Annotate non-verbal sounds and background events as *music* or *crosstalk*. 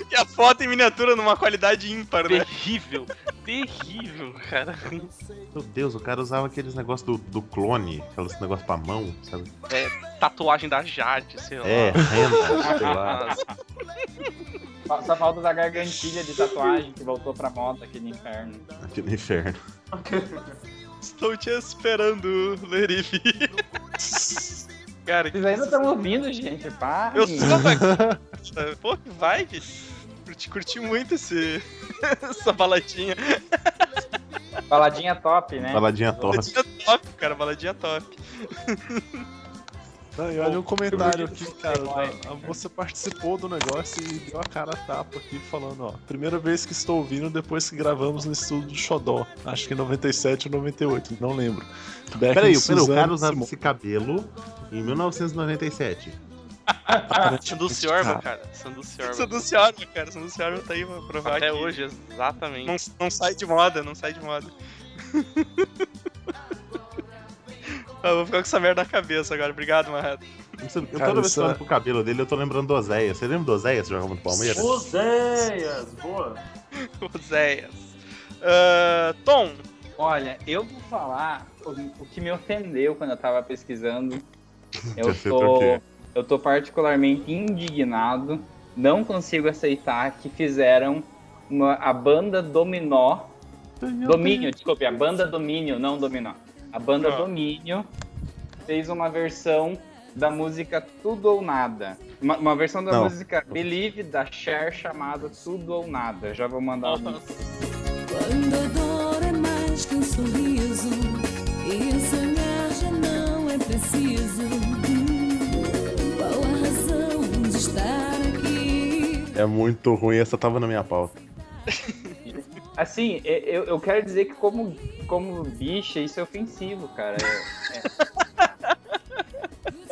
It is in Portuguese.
E a foto em miniatura numa qualidade ímpar, né? Terrível. Terrível, cara. Meu Deus, o cara usava aqueles negócios do, do clone, aqueles negócios pra mão, sabe? Tatuagem da Jade, sei lá. Ah. É, renda, sei *laughs* lá. Ah, Fa- Só falta da gargantilha de tatuagem que voltou pra moda aqui no inferno. Aqui no inferno. Estou te esperando, Lerifi. Cara, que Vocês ainda estão ouvindo, gente? Pá. eu *laughs* tava aqui. Pô, que vibe. Curti, curti muito esse, *laughs* essa baladinha. Baladinha top, É. né? Baladinha torta. Baladinha top, cara, baladinha top. Não, e olha um comentário aqui, cara. da- a moça participou do negócio e deu a cara a tapa aqui, falando: ó, primeira vez que estou ouvindo depois que gravamos no estúdio do Xodó. Acho que em 97 ou 98, não lembro. Beck Peraí, e peraí, o cara Suzano usava Simon. esse cabelo em 1997. Ah, Sandu Ciorba, cara. Sandu São Ciorba. do Ciarma, cara. São do Ciarma tá aí pra provar Até que hoje, exatamente. Não, não sai de moda, não sai de *laughs* moda. Ah, Eu vou ficar com essa merda na cabeça agora. Obrigado, Marreta. Não sei, eu Cara, toda vez isso que eu é- olho pro cabelo dele, eu tô lembrando do Oséias. Você lembra do Oséias jogando no Palmeiras? Oséias, boa. Oséias. Ah, Tom, Olha, eu vou falar o, o que me ofendeu quando eu tava *laughs* pesquisando. Eu Você tá o tô, quê? eu tô particularmente indignado. Não consigo aceitar que fizeram uma- a banda Dominó. Domínio, desculpe, a banda Domínio, não Dominó. A banda Ah. Domínio fez uma versão da música Tudo ou Nada. Uma, uma versão da Não. música Believe da Cher chamada Tudo ou Nada. Já vou mandar. um- Quando a dor é mais que um sorriso e o sonhar já não é preciso. Hum, Qual a razão de estar aqui? É muito ruim, essa tava na minha pauta. Assim, e- eu, eu quero dizer que como, como bicha, isso é ofensivo, cara. É-